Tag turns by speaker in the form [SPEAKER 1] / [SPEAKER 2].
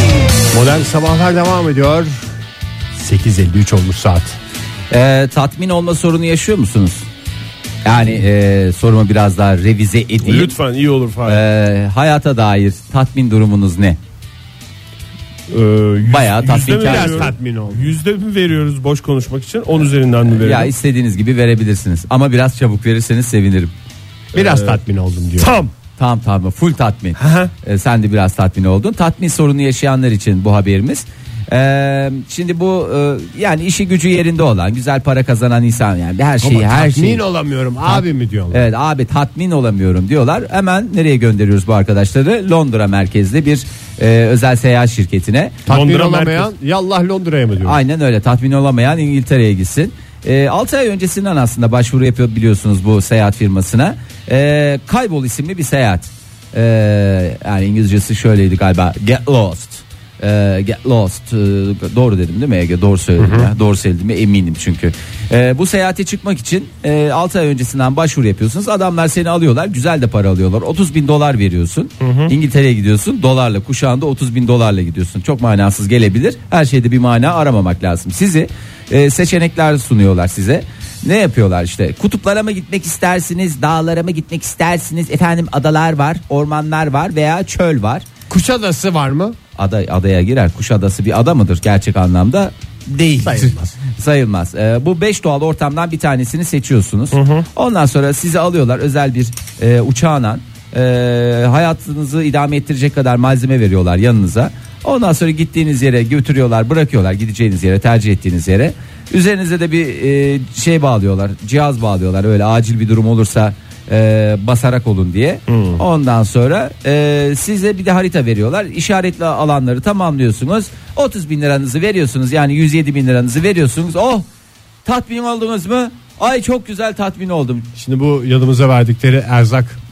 [SPEAKER 1] Modern Sabahlar devam ediyor. 8.53 olmuş saat.
[SPEAKER 2] Ee, tatmin olma sorunu yaşıyor musunuz? Yani e, sorumu biraz daha revize edeyim.
[SPEAKER 3] Lütfen iyi olur Fahir.
[SPEAKER 2] Ee, hayata dair tatmin durumunuz ne?
[SPEAKER 3] Ee, yüz-
[SPEAKER 2] bayağı
[SPEAKER 3] yüzde mi
[SPEAKER 2] tatminkar.
[SPEAKER 3] veriyoruz?
[SPEAKER 1] Biraz tatmin oldum.
[SPEAKER 3] Yüzde mi veriyoruz boş konuşmak için? 10 üzerinden mi
[SPEAKER 2] Ya
[SPEAKER 3] veriyoruz?
[SPEAKER 2] istediğiniz gibi verebilirsiniz ama biraz çabuk verirseniz sevinirim.
[SPEAKER 1] Biraz tatmin oldum diyor.
[SPEAKER 3] Tam.
[SPEAKER 2] Tamam tamam full tatmin. Ee, sen de biraz tatmin oldun. Tatmin sorunu yaşayanlar için bu haberimiz. Ee, şimdi bu e, yani işi gücü yerinde olan güzel para kazanan insan yani her şeyi
[SPEAKER 1] Ama
[SPEAKER 2] her
[SPEAKER 1] tatmin
[SPEAKER 2] şeyi
[SPEAKER 1] olamıyorum abi mi diyorlar.
[SPEAKER 2] Evet abi tatmin olamıyorum diyorlar. Hemen nereye gönderiyoruz bu arkadaşları? Londra merkezli bir e, özel seyahat şirketine.
[SPEAKER 1] Tatmin
[SPEAKER 3] Londra
[SPEAKER 1] olamayan yallah Londra'ya mı diyor.
[SPEAKER 2] Aynen öyle tatmin olamayan İngiltere'ye gitsin. E, 6 ay öncesinden aslında başvuru yapıyor biliyorsunuz bu seyahat firmasına. E, kaybol isimli bir seyahat. E, yani İngilizcesi şöyleydi galiba get lost. E, get lost E, doğru dedim değil mi Ege doğru söyledim ya. doğru söyledim mi eminim çünkü E, bu seyahate çıkmak için e, 6 ay öncesinden başvuru yapıyorsunuz adamlar seni alıyorlar güzel de para alıyorlar 30 bin dolar veriyorsun İngiltere'ye gidiyorsun dolarla kuşağında 30 bin dolarla gidiyorsun çok manasız gelebilir her şeyde bir mana aramamak lazım sizi e, seçenekler sunuyorlar size ne yapıyorlar işte kutuplara mı gitmek istersiniz dağlara mı gitmek istersiniz efendim adalar var ormanlar var veya çöl var
[SPEAKER 1] Kuşadası var mı?
[SPEAKER 2] ada, adaya girer. Kuşadası bir ada mıdır gerçek anlamda? Değil.
[SPEAKER 1] Sayılmaz.
[SPEAKER 2] Sayılmaz. Ee, bu 5 doğal ortamdan bir tanesini seçiyorsunuz. Ondan sonra sizi alıyorlar özel bir e, uçağına. E, hayatınızı idame ettirecek kadar malzeme veriyorlar yanınıza. Ondan sonra gittiğiniz yere götürüyorlar, bırakıyorlar gideceğiniz yere, tercih ettiğiniz yere. Üzerinize de bir e, şey bağlıyorlar, cihaz bağlıyorlar. Öyle acil bir durum olursa e, basarak olun diye. Ondan sonra e, size bir de harita veriyorlar. İşaretli alanları tamamlıyorsunuz. 30 bin liranızı veriyorsunuz. Yani 107 bin liranızı veriyorsunuz. Oh tatmin oldunuz mu? Ay çok güzel tatmin oldum.
[SPEAKER 1] Şimdi bu yanımıza verdikleri erzak